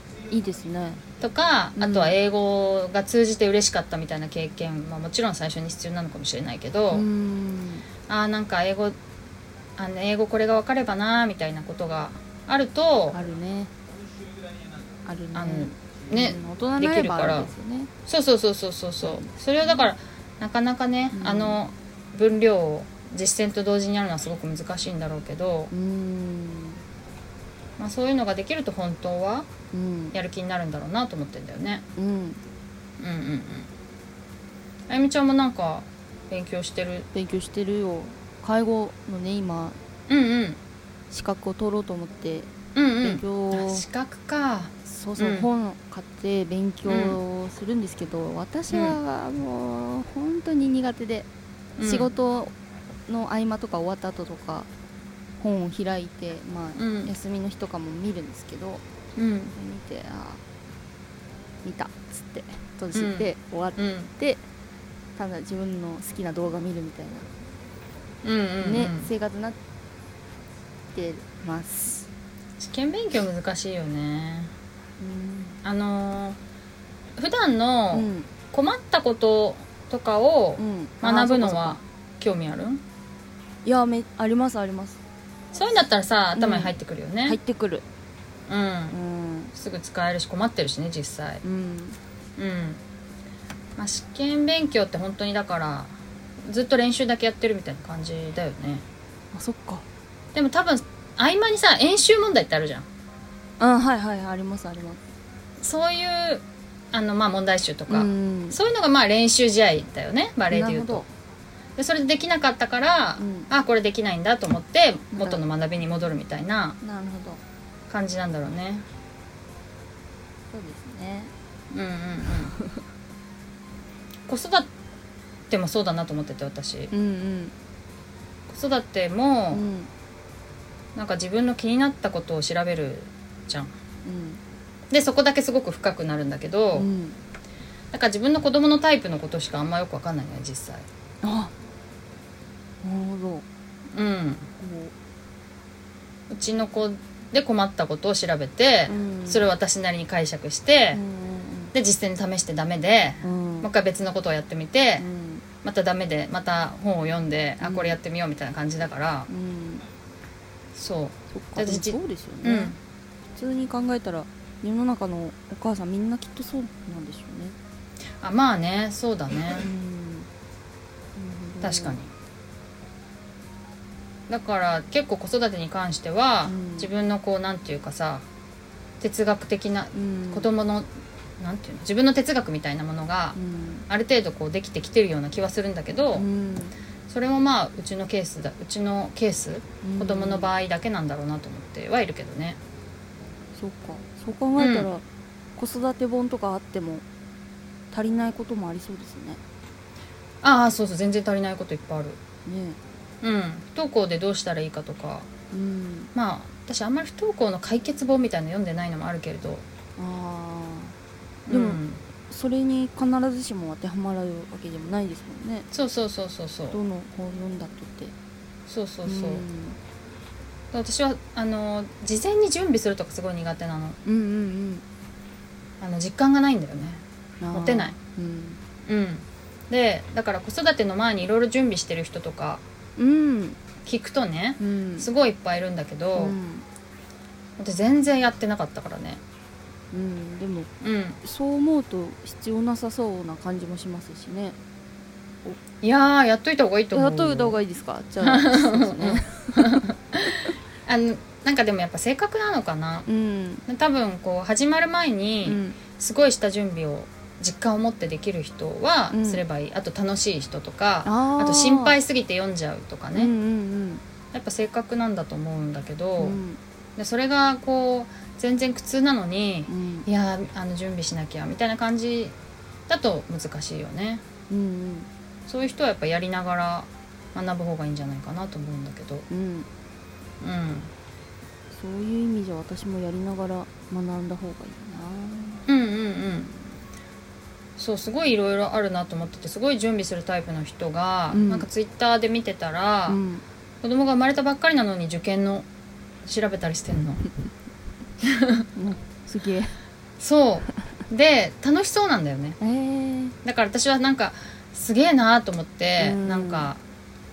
うんいいですねとかうんあとは英語が通じて嬉しかったみたいな経験、まあ、もちろん最初に必要なのかもしれないけど、うんあーなんか英語あの英語これが分かればなーみたいなことがあるとあるねあるねあのねうん大人になればあるんですよねそうそうそうそうそうそうそれをだからなかなかね、うんあの分量を実践と同時にやるのはすごく難しいんだろうけど、うんまあ、そういうのができると本当はうんやる気になるんだろうなと思ってんだよねうんうんうんうんあゆみちゃんもなんか勉強してる勉強してるよ介護のね今うんうん資格を取ろうと思ってうんう勉ん強あ資格かそうそう、うん本を買って勉強するんですけど、私はもう本当に苦手で、うん仕事の合間とか終わった後とか本を開いて、まあうん休みの日とかも見るんですけどうん見てあー見たっつって閉じて、終わっうんてただ自分の好きな動画見るみたいうんうんな、うん、ね生活になってます。試験勉強難しいよねうんあのー普段うのん困ったこととかをうん学ぶのあーそうかそうはか興味あるいやめありますありますそういうんだったらさ頭に入ってくるよ入っねてくるうん、うんすぐ使えるし困ってるしね実際うんうん、まあ、試験勉強って本当にだからずっと練習だけやってるみたいな感じだよねあそっかでも多分合間にさ演習問題ってあるじゃんうんはいはいありますありますそういうあの、まあ、問題集とか、んそういうのがまあ練習試合だよねバレエでいうなるとほでそれでできなかったから、うんあこれできないんだと思って元の学びに戻るみたいなどなるほど感じなんだろうねそうですねうんうんうん子育てもそうだなと思ってて私うん子育てうんうも、んなんか自分の気になったことを調べるじゃんうんでそこだけすごく深くなるんだけど、うんなんか自分の子供のタイプのことしかあんまよくわかんないね実際あなるほどこうんうちの子で困ったことを調べてう、うんそれを私なりに解釈して、うんで実践に試してダメで、うんうんもう一回別のことをやってみてう、んまたダメでまた本を読んで、うあんこれやってみようみたいな感じだからうんそそっかだっでてもじそうですよう、ね、うん普通に考えたら世の中のお母さんみんなきっとそうなんでしょうねあまあねそうだねうんなるほど確かにだから結構子育てに関しては、うん自分のこうなんていうかさ哲学的なうん子供の、なんていうの自分の哲学みたいなものがうんある程度こうできてきてるような気はするんだけど、うんそれもまあうちのケースだうちのケース子供の合場合だけなんだろうなと思ってはいるけどねそうかそう考えたら、子育て本とかあっても足りないこともありそうですねああそうそう全然足りないこといっぱいあるねうん不登校でどうしたらいいかとかうんまあ私あんまり不登校の解決本みたいなの読んでないのもあるけれどあでもうんそれに必ずしも当てはまらるわけでもないですもんねそうそうそうそうそうどの本を読んだとってそうそうそう、ん私はあの事前に準備するとかすごい苦手なのうんうんあの実感がないんだよねうん持てないうんうんでだから子育ての前にいろいろ準備してる人とかうん聞くとねうんすごいいっぱいいるんだけど、うん私全然やってなかったからねうんでもうんそう思うと必要なさそうな感じもしますしねいやーやっといた方がいいと思うやっといた方がいいですか じゃあそうですねあのなんかでもやっぱ性格なのかなうん多分こう始まる前うにんすごいした準備を実感を持ってできる人はうんすればいい、あと楽しい人とかあーあと心配すぎて読んじゃうとかね、うんうんやっぱ性格なんだと思うんだけど、うんうんでそれがこう全然苦痛なのにう、んいやーあの準備しなきゃみたいな感じだと難しいよねうんそういう人はやっぱやりながら学ぶ方がいいんじゃないかなと思うんだけどうんうそういう意味じゃ私もやりながら学んだ方がいいん、うんうんうんそうすごいいろいろあるなと思っててすごい準備するタイプの人が、うんなんかツイッターで見てたら、なうん子供が生まれたばっかりなのに受験の調べたりしてんのうんすげえそうで楽しそうなんだよねえーだから私はなんかすげえなと思って、うんなんか